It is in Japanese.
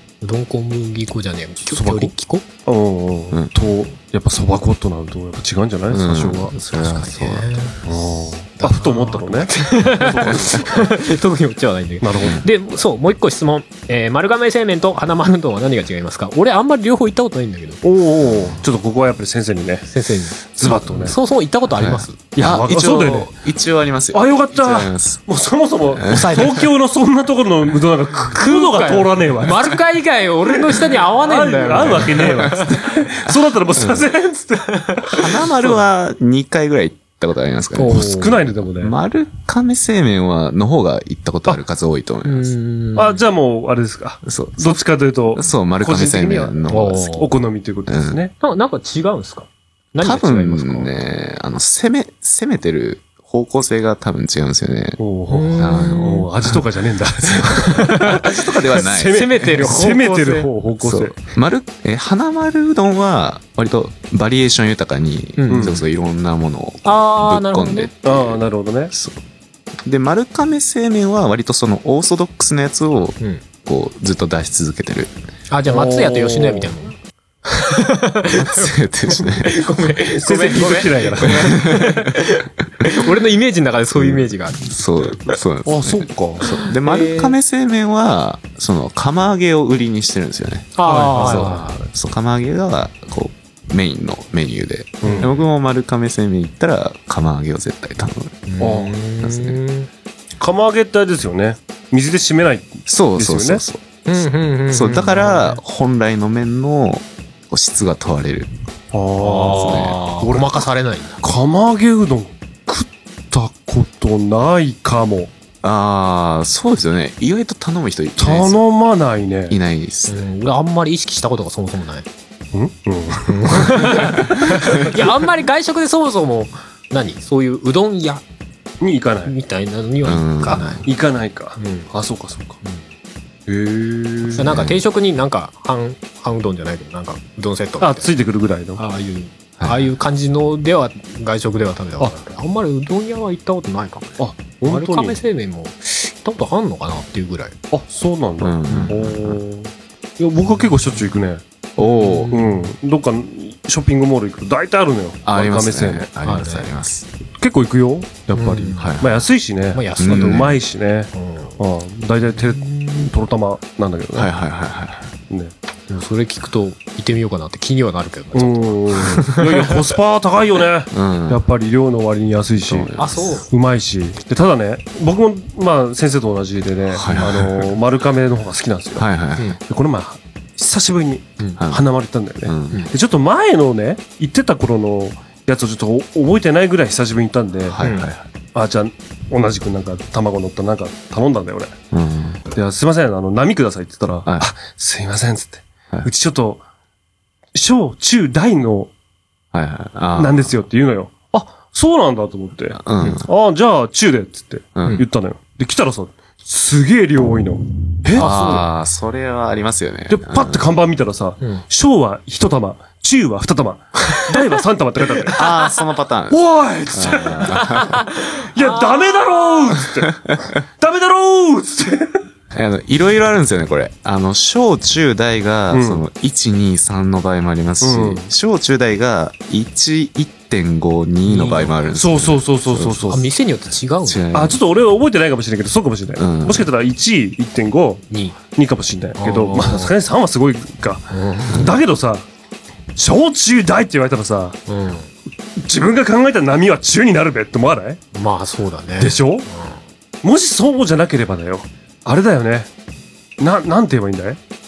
うどん小麦粉じゃねえそば粉強力粉うんううんん。と、やっぱそば粉となると、やっぱ違うんじゃない多少がうん。それはそうだねあ、ふと思ったのね。 特にオチはないんだけどなるほど。でそうもう一個質問、えー丸亀製麺と花丸うどんは何が違いますか俺あんまり両方行ったことないんだけどおうおうちょっとここはやっぱり先生にね、先生にズバッとね。そうそう行ったことあります、いや、わか一そう応だよね。一応ありますよあよかった一応ありますもうそもそも、抑えて東京のそんなところのうどんなんか食うのが通らねえわ。丸か以外俺の下に合わねえんだよ、合う合うわけねえ わ。つってそうだったらもうすいません。つって。花丸は2回ぐらい行ったことありますかねお少ないね、でもね。丸亀製麺はの方が行ったことある数多いと思いますあ、じゃあもう、あれですか。そうどっちかというと、そう丸亀製麺の方が好きお好みということですね。ななんか違うんですか何多が違いますか分ねあの攻め攻めてる方向性が多分違うんですよねおうおうあのおう味とかじゃねえんだ。味とかではない攻めてる方向性攻めてる方、方向そ性う。丸え花丸うどんは割とバリエーション豊かに、んそうそういろんなものをぶっあーなるほ込どんでっねていうああ、なるほどね。そうで丸亀製麺は割とそのオーソドックスなやつをうんこうずっと出し続けてるあじゃあ松屋と吉野家みたいなのそうやってですね ごめん先生聞いてないから。 俺のイメージの中でそういうイメージがある、そうそうなんです、ね、あ、そっか。そうで丸亀製麺はその釜揚げを売りにしてるんですよねああそう釜揚げがこうメインのメニューで,で、うん僕も丸亀製麺行ったら釜揚げを絶対頼むあなんですね釜揚げってあれですよね。水で締めない。そうそうですよそうねそううんそう、だから、本来の麺のこう質が問われる。あーごまかされない釜揚げうどん食ったことないかも。ああ、そうですよね。意外と頼む人いないですよ頼まないね。いないです。うん俺あんまり意識したことがそもそもないうんうん。 いやあんまり外食でそもそも何そういううどん屋に行かない。みたいなのには行かない行かないか。うんあ、そうかそうか。へえ。なんか定食になんか半半うどんじゃないけどなんかうどんセットみたいなあ、ついてくるぐらいの。ああいう、ああいう感じのでは外食では食べたことあるあんまりうどん屋は行ったことないかもねあ、本丸当亀に。製麺も行ったことあんのかなっていうぐらいあ、そうなんだ。うおんーいや、僕は結構しょっちゅう行くね。おお。うん。どっか、ショッピングモール行くと大体あるのよ。あります丸亀ね製。あります、ああるねります。麺結構行くよ。やっぱり。うんはい。まあ安いしね。まああ安かっうとたうねまいしね。うんああ大体てとろ玉なんだけどね。はいはいはいはい。ねでもそれ聞くと行ってみようかなって気にはなるけどうねん。いやいや、コスパ高いよね。うん。やっぱり量の割に安いし。そうねあそううまいし。で、ただね、僕も、まあ、先生と同じでね、はいはいあの、丸亀の方が好きなんですよ。はいはい。でこの前、久しぶりにはい花丸行ったんだよね。うんでちょっと前のね、行ってた頃のやつをちょっとお覚えてないぐらい久しぶりに行ったんで、はいはいはい。あ、じゃあ、同じくなんか卵乗ったなんか頼んだんだよ、俺。うん。で、すいません、あの、波くださいって言ったら、はいあ、すいません、つって、はいうちちょっと、小、中、大の、はいはい。あなんですよって言うのよ。あ、そうなんだと思って。あ。うん。あ、じゃあ、中で、つって、うん言ったのよ。で、来たらさ、すげえ量多いの。えああ、それはありますよね。。で、パッて看板見たらさ、小は一玉、中は二玉、大は三玉って書いてあったよああ、そのパターン。おいっつって。いや、ダメだろうっつって。ダメだろうっつって。あの、いろいろあるんですよね、これ。あの、小中大が、うんその、1、2、3の場合もありますし、うん小中大が、1、1.5、2の場合もあるんですよそうそうそうそうそうそうあ、店によって違うんだ。違うあちょっと俺は覚えてないかもしれないけどそうかもしれない、うんもしかしたら1 1.5 2。 2かもしれないけどあーまあさすがに3はすごいかだけどさ小中大って言われたらさう自分が考えた波は中になるべって思わないん。まあ、そうだね。でしょ、もしそうじゃなければだよあれだよねななんて言えばいいんだいい